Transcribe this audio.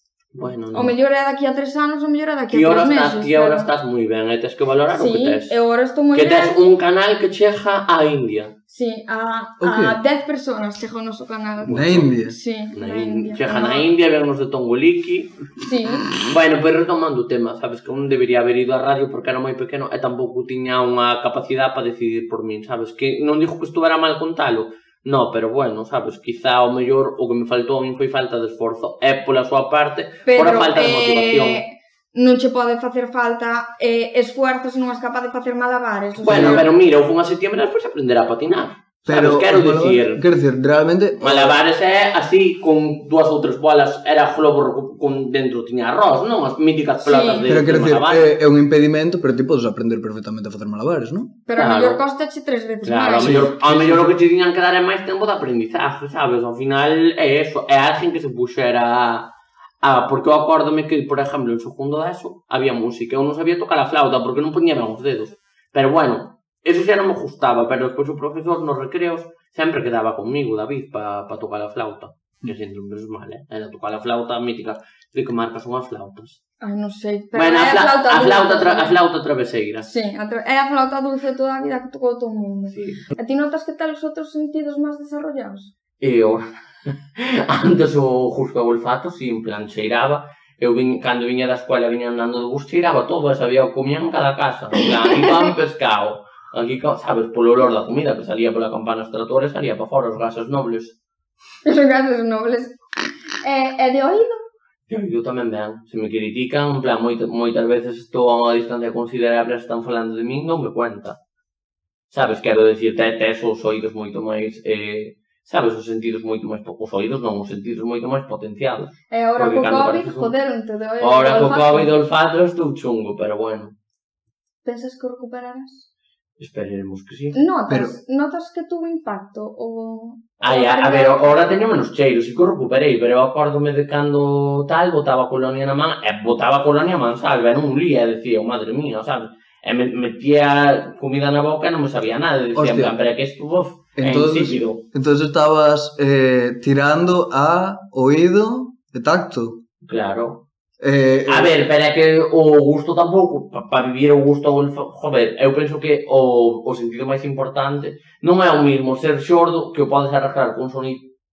Bueno, no. O mellor é daqui a tres anos, o mellor é daqui a tres meses. Ti agora estás moi ben, e tens que valorar sí, o que tes. Sí, eu agora estou moi ben. Que tes un canal que chega á India. Sí, a, a 10 personas chega o noso canal. Na India? Sí, na, na India. Chega na India, vemos de Tongoliki. Sí. Bueno, pero retomando o tema, sabes que un debería haber ido á radio porque era moi pequeno e tampouco tiña unha capacidade para decidir por min, sabes? Que non digo que estuvera mal contalo, No, pero bueno, sabes, quizá o mellor o que me faltou a min foi falta de esforzo. É pola súa parte, pero, por a falta de eh, motivación. Eh, non che pode facer falta eh, esfuerzo se non és capaz de facer malabares. Bueno, sea... pero mira, eu fun a septiembre despois aprender a patinar. Pero, quero dicir, quero dicir, realmente... Malabares é así, con dúas ou tres bolas, era globo con dentro tiña arroz, non? As míticas platas sí. de, pero, quero de malabares. Decir, é, eh, é un impedimento, pero ti podes aprender perfectamente a facer malabares, non? Pero claro. a mellor costa che tres veces claro, máis. Claro, mellor, ao mellor o que che tiñan que dar é máis tempo de aprendizaje, sabes? Ao final é eso, é alguén que se puxera Ah, porque eu acórdome que, por exemplo, en segundo da ESO había música, eu non sabía tocar a flauta porque non poñía ben os dedos. Pero bueno, Eso xa non me gustaba, pero despois o profesor nos recreos sempre quedaba conmigo, David, para pa tocar a flauta. Que sempre me mal, eh? Era tocar a flauta mítica. De que marcas son as flautas? Ai, non sei. Pero bueno, a, fla a flauta, a flauta, tra a flauta traveseira. Sí, a tra é a flauta dulce toda a vida que tocou todo o mundo. Sí. E ti notas que tal os outros sentidos máis desarrollados? E eu... Antes o justo o olfato, si, en plan, cheiraba, eu vin, cando viña da escola viña andando de bus cheiraba todo e sabía o comían en cada casa en plan, iban pescado Aquí, sabes, polo olor da comida que salía pola campana extratoria, salía para fora os gases nobles. Os gases nobles. E, e de oído? De oído tamén ben. Se me critican, en plan, moitas, moitas veces estou a unha distancia considerable, están falando de min, non me cuenta. Sabes, quero decir, te, tes os oídos moito máis... Eh, sabes, os sentidos moito máis... Os oídos non, os sentidos moito máis potenciados. E agora co COVID, un... joderonte de oído. Agora co COVID, olfato, estou chungo, pero bueno. Pensas que recuperarás? Esperemos que sí. Notas, pero... notas que tuvo impacto o... Ai, a, a ver, ahora teño menos cheiro, si que o recuperei, pero acórdome de cando tal botaba colonia na man, e botaba colonia mansalva, non lía, e dicía, oh, madre mía, sabes? E me, metía comida na boca e non me sabía nada, e dicía, Hostia. pero que estuvo entonces, insípido. Entonces estabas eh, tirando a oído e tacto. Claro. Eh, a eh, ver, pero é que o gusto tampouco para vivir o gusto joder, eu penso que o, o sentido máis importante non é o mismo ser xordo que o podes arrastrar con soni,